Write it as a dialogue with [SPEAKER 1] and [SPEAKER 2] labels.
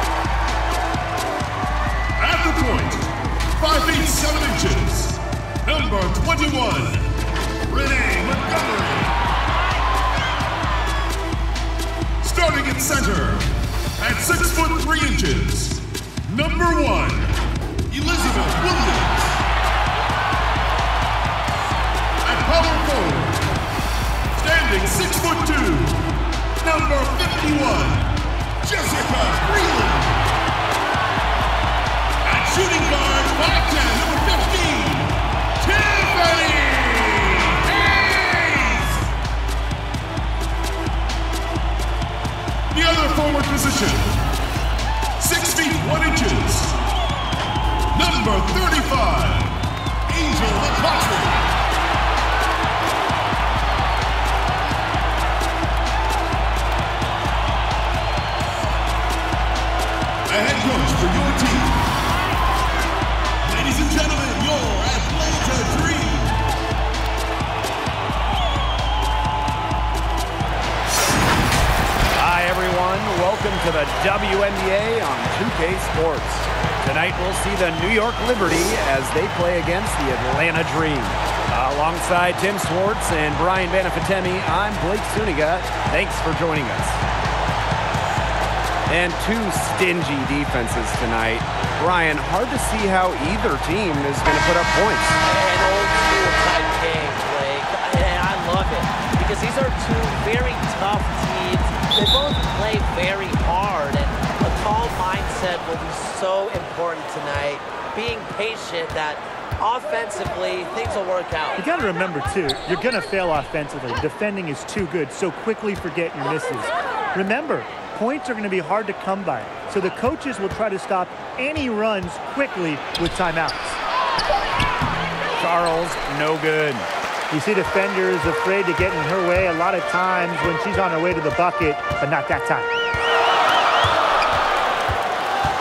[SPEAKER 1] 5 feet 7 inches, number 21, Renee Montgomery. Starting at center, at 6 foot 3 inches, number 1, Elizabeth Williams. At power forward, standing 6 foot 2, number 51, Jessica Breland. At shooting guard, 5'10", number 15, Tiffany! The other forward position, number 35, Angel McCoughtry. The head coach for your team.
[SPEAKER 2] Everyone. Welcome to the WNBA on 2K Sports. Tonight, we'll see the New York Liberty as they play against the Atlanta Dream. Alongside Tim Swartz and Brian Banafitemi, I'm Blake Suniga. Thanks for joining us. And two stingy defenses tonight. Brian, hard to see how either team is going to put up points.
[SPEAKER 3] An old school type game, Blake. And I love it because these are two very tough. They both play very hard, and a calm mindset will be so important tonight. Being patient that offensively things will work out.
[SPEAKER 4] You got to remember, too, you're going to fail offensively. Defending is too good, so quickly forget your misses. Remember, points are going to be hard to come by, so the coaches will try to stop any runs quickly with timeouts.
[SPEAKER 2] Charles, no good.
[SPEAKER 4] You see defenders afraid to get in her way a lot of times when she's on her way to the bucket, but not that time.